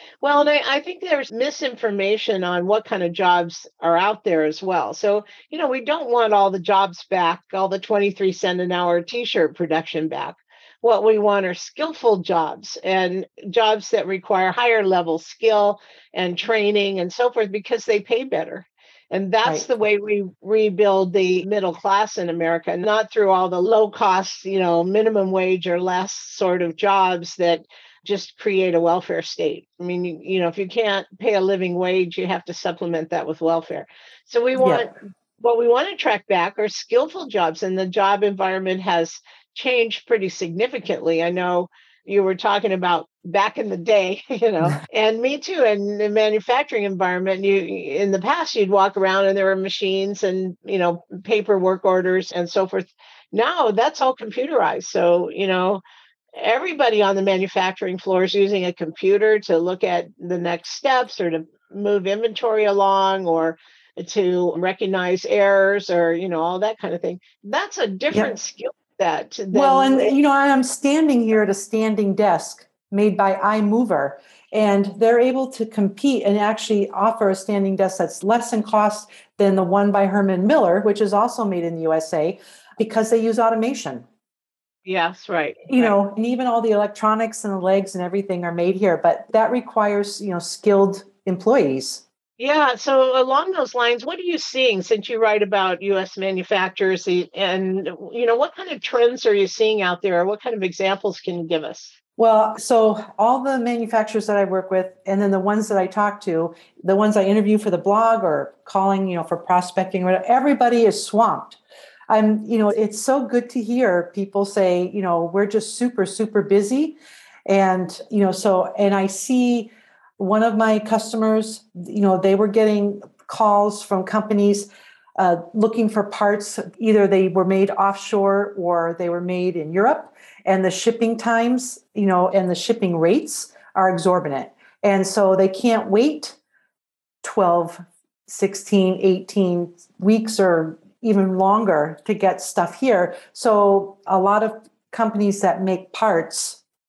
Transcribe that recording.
Well, and I, I, think there's misinformation on what kind of jobs are out there as well. So, you know, we don't want all the jobs back, all the 23 cent an hour t shirt production back what we want are skillful jobs and jobs that require higher level skill and mm-hmm. training and so forth because they pay better. And that's right. the way we rebuild the middle class in America, not through all the low cost, you know, minimum wage or less sort of jobs that just create a welfare state. I mean, you, you know, if you can't pay a living wage, you have to supplement that with welfare. So we want yeah. what we want to track back are skillful jobs, and the job environment has changed pretty significantly. I know you were talking about back in the day, you know, and me too. In the manufacturing environment, you in the past you'd walk around and there were machines and you know paperwork orders and so forth. Now that's all computerized. So you know everybody on the manufacturing floor is using a computer to look at the next steps or to move inventory along or to recognize errors or you know all that kind of thing that's a different yep. skill set well and you know i'm standing here at a standing desk made by iMovR and they're able to compete and actually offer a standing desk that's less in cost than the one by herman miller which is also made in the usa because they use automation Yes, right. You right. know, and even all the electronics and the legs and everything are made here, but that requires, you know, skilled employees. Yeah. So along those lines, what are you seeing since you write about U.S. manufacturers, eh, and you know, what kind of trends are you seeing out there? What kind of examples can you give us? Well, so all the manufacturers that I work with, and then the ones that I talk to, the ones I interview for the blog or calling, you know, for prospecting, everybody is swamped. I'm, you know, it's so good to hear people say, you know, we're just super, super busy. And, you know, so, and I see one of my customers, you know, they were getting calls from companies uh, looking for parts. Either they were made offshore or they were made in Europe, and the shipping times, you know, and the shipping rates are exorbitant. And so they can't wait 12, 16, 18 weeks or even longer to get stuff here. So a lot of companies that make parts,